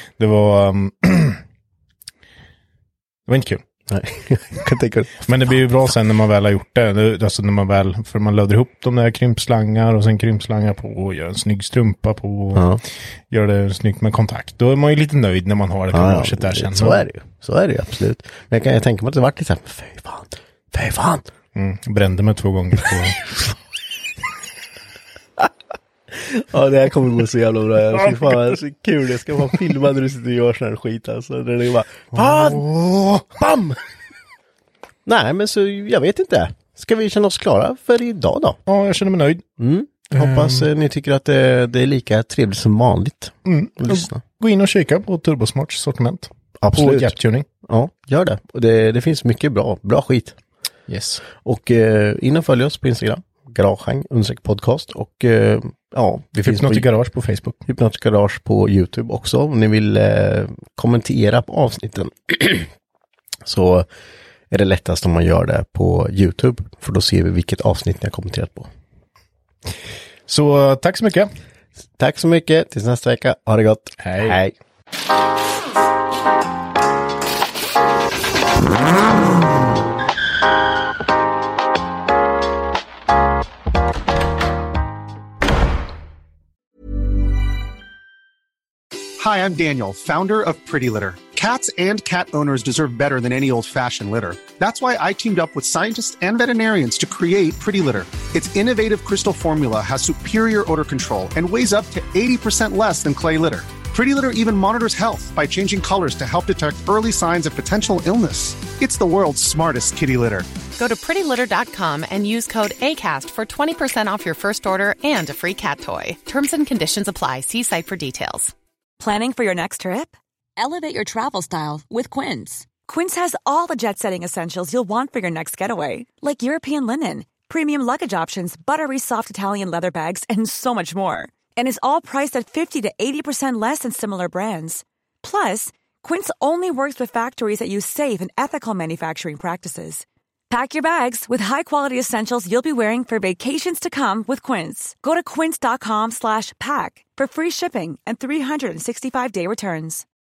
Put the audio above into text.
det var... ehm, det var inte kul. Nej, jag kan tänka mig. Men det blir ju bra sen när man väl har gjort det. det. Alltså när man väl, för man löder ihop de där krympslangar och sen krympslangar på och gör en snygg strumpa på. Och Ja. Gör det snyggt med kontakt. Då är man ju lite nöjd när man har det Ja, garaget där sen. så är det ju. Så är det ju absolut. Men jag kan jag tänka mig att det vart lite såhär, fy fan, fy fan. Mm, brände mig två gånger. På. Ja, det här kommer gå så jävla bra. Fy fan, det är så kul. Jag ska bara filma när du sitter och gör sån här skit alltså. Där det är bara, fan! Bam! Nej, men så jag vet inte. Ska vi känna oss klara för idag då? ja, jag känner mig nöjd. Hoppas eh, ni tycker att det, det är lika trevligt som vanligt. Mm. Och lyssna. Gå in och kika på Turbosmarts sortiment. Absolut. På GapTuning. Ja, gör det. Och det, det finns mycket bra, bra skit. Yes. Och eh, in och följ oss på Instagram, Garagehang, understreck podcast. Och eh, ja, vi finns på Hypnot Typ i Garage på Facebook. Hypnotic Garage på YouTube också. Om ni vill eh, kommentera på avsnitten så är det lättast om man gör det på YouTube. För då ser vi vilket avsnitt ni har kommenterat på. Så eh, tack så mycket. Tack så mycket, tills nästa vecka. Ha det gott. Hej. Hej. Hi, I'm Daniel, founder of Pretty Litter. Cats and cat owners deserve better than any old fashioned litter. That's why I teamed up with scientists and veterinarians to create Pretty Litter. Its innovative crystal formula has superior odor control and weighs up to 80% less than clay litter. Pretty Litter even monitors health by changing colors to help detect early signs of potential illness. It's the world's smartest kitty litter. Go to prettylitter.com and use code ACAST for 20% off your first order and a free cat toy. Terms and conditions apply. See site for details. Planning for your next trip? Elevate your travel style with Quince. Quince has all the jet setting essentials you'll want for your next getaway, like European linen, premium luggage options, buttery soft Italian leather bags, and so much more. And is all priced at 50 to 80% less than similar brands. Plus, Quince only works with factories that use safe and ethical manufacturing practices. Pack your bags with high-quality essentials you'll be wearing for vacations to come with Quince. Go to quince.com/pack for free shipping and 365-day returns.